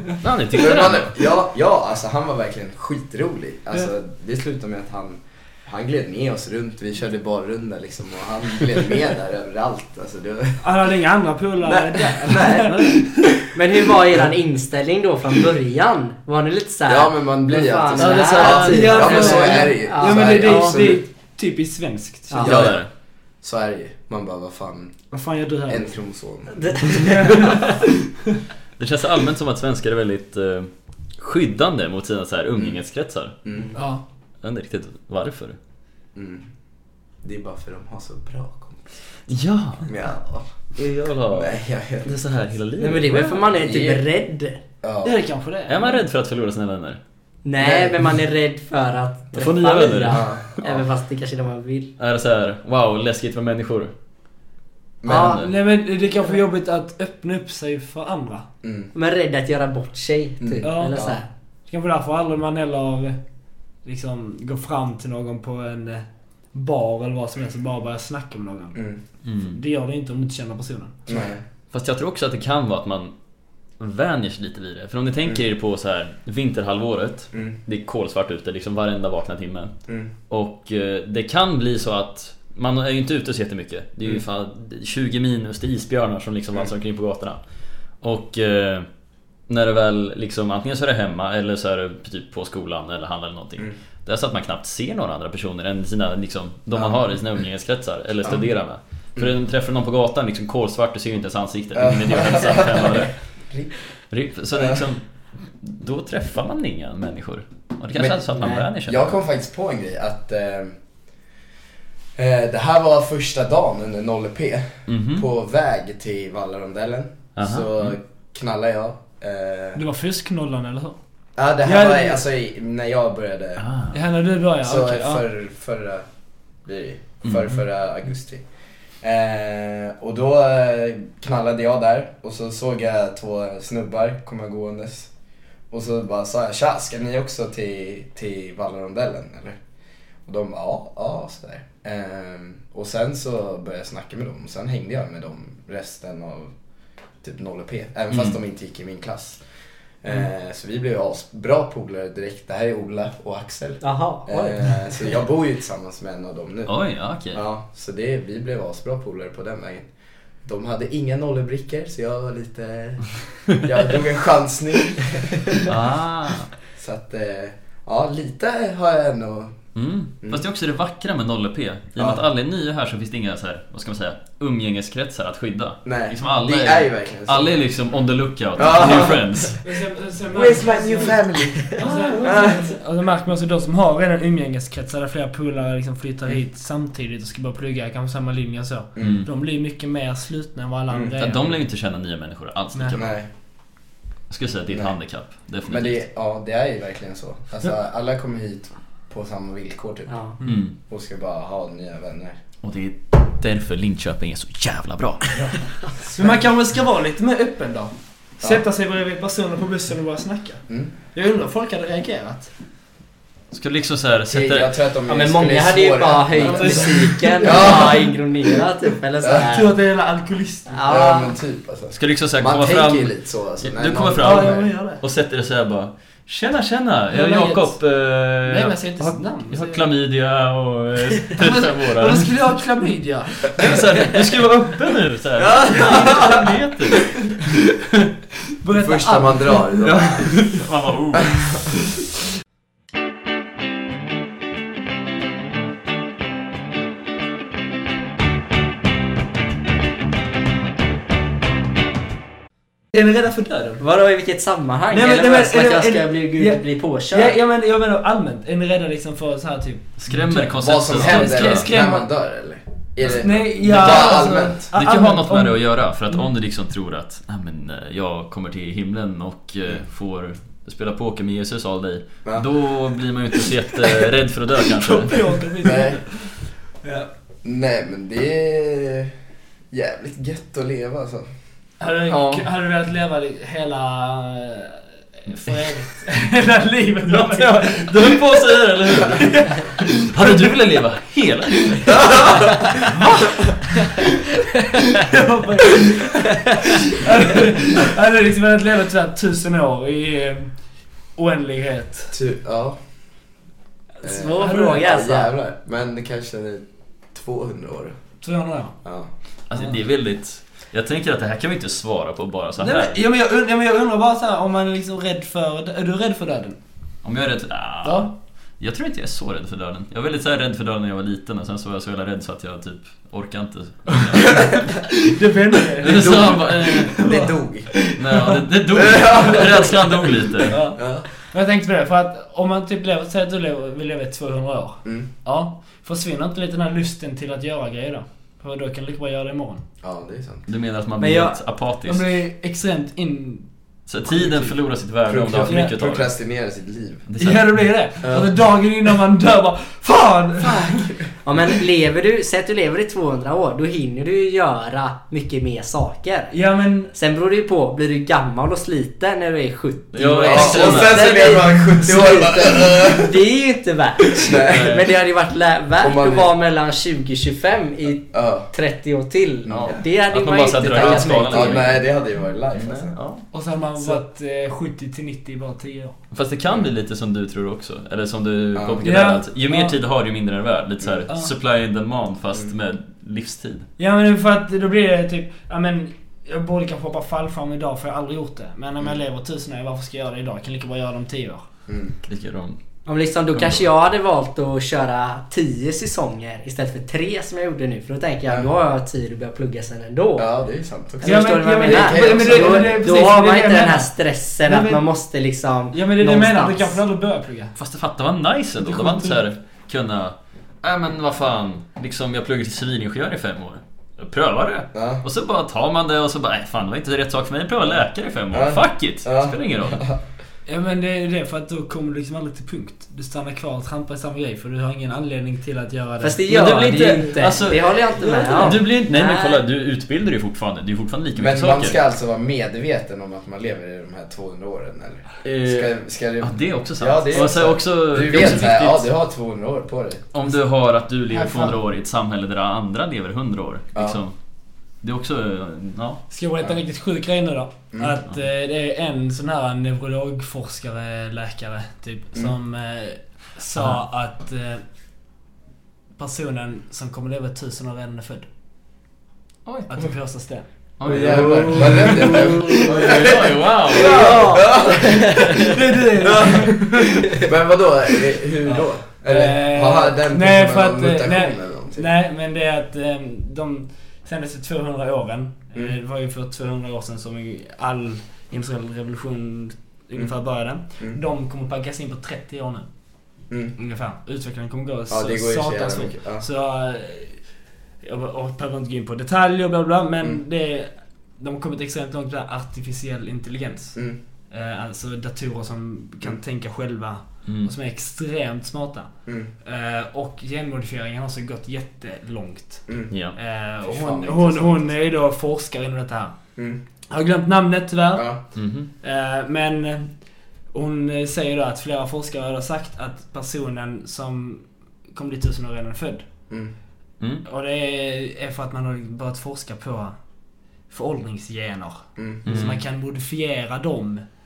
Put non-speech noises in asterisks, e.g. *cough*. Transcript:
Ja, ni tyckte Men man, det? ja, ja, alltså han var verkligen skitrolig. Alltså, det slutade med att han, han gled med oss runt, vi körde barrunda liksom och han gled med där överallt. Alltså, det var, Han hade inga andra *laughs* polare där. nej. Men hur var eran inställning då från början? Var ni lite såhär... Ja men man blir ju Vad fan, Alltså, alltid ja, så det är så här. här- Ja Ja, men så är Alltså, det ju. Ja, Så men är det, det, det är absolut. typiskt svenskt. Ja. Ja, det är det. Så är det ju. Man bara, vad fan, Vad fan gör du här? en kromson. Det känns allmänt som att svenskar är väldigt eh, skyddande mot sina så här umgängeskretsar. Mm, Ja. Jag vet inte riktigt varför. mm. Det är bara för de har så bra kompisar. Ja! Ja, Jag vill ha... nej jag vet Det är så här hela livet. Nej men det är väl för man är typ Yeah. rädd. Det ja. är det kanske det Är man rädd för att förlora sina vänner? Nej, men man är rädd för att Få nya vänner. Ja. Även fast det kanske är det man vill. Är det så här, wow, läskigt med människor? Men, Ja. Nej men det är kanske är jobbigt att öppna upp sig för andra. mm, Man är rädd att göra bort sig, typ. Mm. Ja. Eller så här. Det kanske är därför aldrig man heller liksom går fram till någon på en eh, bar eller vad som helst och bara börjar snacka med någon. mm, Det gör det inte om du inte känner personen. nej. Fast jag tror också att det kan vara att man vänjer sig lite vid det. För om ni tänker er på så här vinterhalvåret. Mm, Det är kolsvart ute liksom varenda vakna timme. mm, Och eh, det kan bli så att man är ju inte ute så jättemycket. Det är ju Mm. fan 20 minus, det är isbjörnar som liksom Mm. valsar omkring på gatorna. Och eh, när det väl liksom antingen så är det hemma eller så är det typ på skolan eller handlar eller någonting. Mm. Det är så att man knappt ser några andra personer än sina, liksom, de man Ja. har i sina umgängeskretsar eller Ja. studerar med. För mm. träffar någon på gatan liksom kolsvart, du ser ju inte ens ansiktet. Ja. Ingen idé att hälsa. *laughs* fem öre. Ripp. Ripp. Så det är liksom, då träffar man inga människor. Och det kanske Men- är så att man nej. vänjer sig. Jag kom faktiskt på en grej att eh, eh, det här var första dagen under 0P. Mhm. På väg till Vallarondellen Aha. så knallade jag. Eh, Det var fusknollan eller hur? ja, det här Ja, var det- alltså i, när jag började. Ah. Ja, när du började? Så okej, ja. för, förra, blir det, för, förra augusti. Eh, och då eh, knallade jag där och så såg jag två snubbar komma gåendes. Och så bara sa jag tja, ska ni också till, till Vallarondellen eller? Och de bara ja, ja sådär. Eh, och sen så började jag snacka med dem och sen hängde jag med dem resten av typ 0P. Även fast de inte gick i min klass. Eh, Så vi blev ju bra polare direkt. Det här är Ola och Axel. Jaha, oj. Eh, Så jag bor ju tillsammans med en av dem nu. Oj, ja, okej. Ja, så det, vi blev asbra polare på den vägen. De hade inga nollbrickor så jag var lite... Jag drog en chansning. Ah. Så att, eh, ja lite har jag ändå... Mm. Fast det är också det vackra med 0P. I och med Ja. att alla är nya här så finns det inga så här, vad ska man säga, umgängeskretsar att skydda. Nej, liksom alla det är ju verkligen så. Alla är liksom on the lookout, Ja. new friends. Men sen- sen märker Where's man- my new family? Och sen- Och då märker man också de som har redan umgängeskretsar där flera polare liksom flyttar hit samtidigt och ska bara plugga kanske samma linje och så. Mm. De blir mycket mer slutna än vad alla Mm. andra Ja, är. de lär ju inte känna nya människor alls lika Nej. bra. Nej, Jag skulle säga att det är ett Nej. handikapp. Definitivt. men det, ja, det är ju verkligen så. Alltså, alla kommer hit på samma villkor typ. Ja. Mm. Och ska bara ha nya vänner. Och det är därför Linköping är så jävla bra. Men man kanske ska vara lite mer öppen då? Sätta sig bredvid personer på bussen och bara snacka. Mm. Jag undrar om folk hade reagerat. Ska du liksom så här Jag, sätta... jag tror att de Ja men skulle många hade ju svåra- bara höjt Ja. musiken och Ja. bara ignorerat typ eller så Jag här. tror att det är alla alkoholister. Ja Ja. men typ alltså. Ska du liksom så här komma Man tänker ju fram lite så alltså. Du när kommer någon- fram. Ja, jag gör det. och sätter dig så här bara Tjena tjena, jag är Ja, läget? Jakob. eh, Nej men jag säger inte sitt namn. Jag har Säger- klamydia och *laughs* eh, 35 Varför år. varför skulle jag ha klamydia? Men så här, Du ska ju vara öppen nu så här. Jag vet inte. Berätta Första allt. man drar. då. Man bara, oh. Är ni rädda för döden? Vadå i vilket sammanhang? Nej, men- eller nej, var det men- som att nej, jag men- ska bli, ja. gud, bli påkörd? Jag, jag, menar, jag menar allmänt, är ni rädda liksom för så här typ... Skrämmer konceptet. Vad som Skräm- skräm- händer skräm- när man dör eller? Är det... Nej, Ja, ja... alltså- *laughs* allmänt. Det kan ha allmänt, något med om- det att göra för att om du liksom tror att "Nej, men, eh, jag kommer till himlen och eh, får spela poker med Jesus all day. Mm. Ja. Då blir man ju inte så jätterädd för att dö *laughs* kanske. Nej. Ja. Nej men det är jävligt gött att leva alltså. Hade, Ja. hade du velat leva li- hela... eh, För evigt? hela livet? Ja, ja. Du höll på att säga det, eller hur? Hade du velat leva hela livet? Hade- Hade du liksom velat leva sådär tusen år i eh, oändlighet? Ty, ja. Svår Eh, fråga Ja, alltså. jävlar. Men det kanske är 200 år. 200 år? Ja. Alltså det är väldigt... Jag tänker att det här kan vi inte svara på bara så Nej, här. men, ja, men jag, und- ja, men jag undrar bara såhär om man är liksom rädd för... Är du rädd för döden? Om jag är rädd... Ah, Ja. jag tror inte jag är så rädd för döden. Jag var väldigt så här rädd för döden när jag var liten och sen så var jag så jävla rädd så att jag typ orkar inte. Det vände *laughs* Så jag bara, eh, Det dog. Nej, *laughs* ja, det, det dog. Rädslan dog lite. Ja. Ja. Men jag tänkte på det, för att om man typ lever, säg att du lever, vill leva i 200 år. Mm. Ja. Försvinner inte lite den här lusten till att göra grejer då? För då kan du lika bra göra det imorgon. ja, det är sant. Du menar att man Men blir jag- helt apatisk? De blir extremt in... Så tiden förlorar sitt värde om du har för mycket av det. Prokrastinera sitt liv. Det är så Ja, här- det blir det. Ja. Alltså dagen innan man dör bara Fan! Ja men lever du, säg att du lever i 200 år, då hinner du ju göra mycket mer saker. Ja men... Sen beror det ju på, blir du gammal och sliten när du är 70 Ja, år? Ja, exakt. och sen så Nej, blir man 70 år och bara... Sliten. *laughs* Det är ju inte värt. Nej. Men det hade ju varit lä- värt Om man- att vara mellan 20 och 25 i Ja. 30 år till. Ja. Det hade Att man ju man bara ju inte så här drar ut tackat nej skalan. till. ja, nej det hade ju varit live alltså. Ja. Och så har man Så- varit eh, 70 till 90 i bara 10 år. Fast det kan bli lite som du tror också, eller som du Ja. påpekade Ja. där, att ju mer Ja. tid du har ju mindre är du värd. Lite såhär Ja. supply and demand fast med livstid. Ja men för att då blir det typ, ja men... Jag borde kanske hoppa fallskärm idag för jag har aldrig gjort det. Men om jag lever 1000 år, varför ska jag göra det idag? Jag kan lika bra göra det om 10 år. Mm. Likadant. Om liksom, då kanske jag hade valt att köra 10 säsonger istället för 3 som jag gjorde nu. För då tänker jag, Ja. då har jag tid att börja plugga sen ändå. Ja, det är ju sant också. Ja, Ja, men, men- ja, men det, det- men- men det- då, men det är precis- då har det är man det inte jag den menar. här stressen Nej, att men- man måste liksom Ja men det är det jag menar, du någonstans. kanske aldrig börjar plugga. Fast det fattar vad nice ändå. Det var inte såhär kunna, nej men vad fan, liksom jag pluggar till civilingenjör i fem år. Jag prövar det. Ja. Och så bara tar man det och så bara, nej fan det var inte rätt sak för mig att pröva läkare i fem år. Ja. Fuck it! Ja. Det spelar ingen *laughs* roll. Ja men det är det för att då kommer du liksom aldrig till punkt. Du stannar kvar och trampar i samma grej för du har ingen anledning till att göra det. Fast det Men gör det blir det ju inte- inte. alltså- det håller jag inte med om. Du blir inte, nej men Nej. kolla du utbildar dig ju fortfarande. Det är ju fortfarande lika Men mycket man saker. ska alltså vara medveten om att man lever i de här 200 åren eller? Eh, Ska, ska det... Ja, det är också sant. Ja, det är och så sant. också, Du det är vet också såhär, ja viktigt du har 200 år på dig. om du har att du lever Ja, fan. 200 år i ett samhälle där andra lever 100 år. Ja. Liksom. Det är också, ja. Ska jag berätta en riktigt sjuk grej nu då? Mm. Att eh, det är en sån här neurologforskare, läkare typ, Mm. som eh, sa att eh, personen som kommer leva tusen år redan är född. Oj. Att det krossas det. Oj, Jävlar, vad rädd jag blev. *laughs* oj, wow! *laughs* Det är du! Men vadå, Eh, hur då? Eller Eh, har den nej, personen för någon att, eh, mutation nej, eller någonting? Nej, men det är att ehm, de senaste 200 åren, Mm. eh, det var ju för 200 år sedan som ju all industriell revolution ungefär började. Mm. De kommer packas in på 30 år nu. Mm. Ungefär. Utvecklingen kommer gå Ja, så det går ju så satans jävla fort. mycket. Ja. Så eh, jag be- jag behöver inte gå in på detaljer och bla bla, men Mm. det, de har kommit extremt långt med artificiell intelligens. Mm. Eh, Alltså datorer som kan Mm. tänka själva Mm. och som är extremt smarta. Mm. Eh, och genmodifieringen har också gått jättelångt. Mm. Ja. Eh, Fy och fan, hon, det är hon, intressant. hon är ju då forskare inom detta här. Mm. Jag har glömt namnet tyvärr. Ja. Mhm. Eh, men eh, hon eh, säger då att flera forskare har sagt att personen som kom dit tusen år redan är född. Mm. Mm. Och det är för att man har börjat forska på föråldringsgener. Mm. Så Mm. man kan modifiera dem.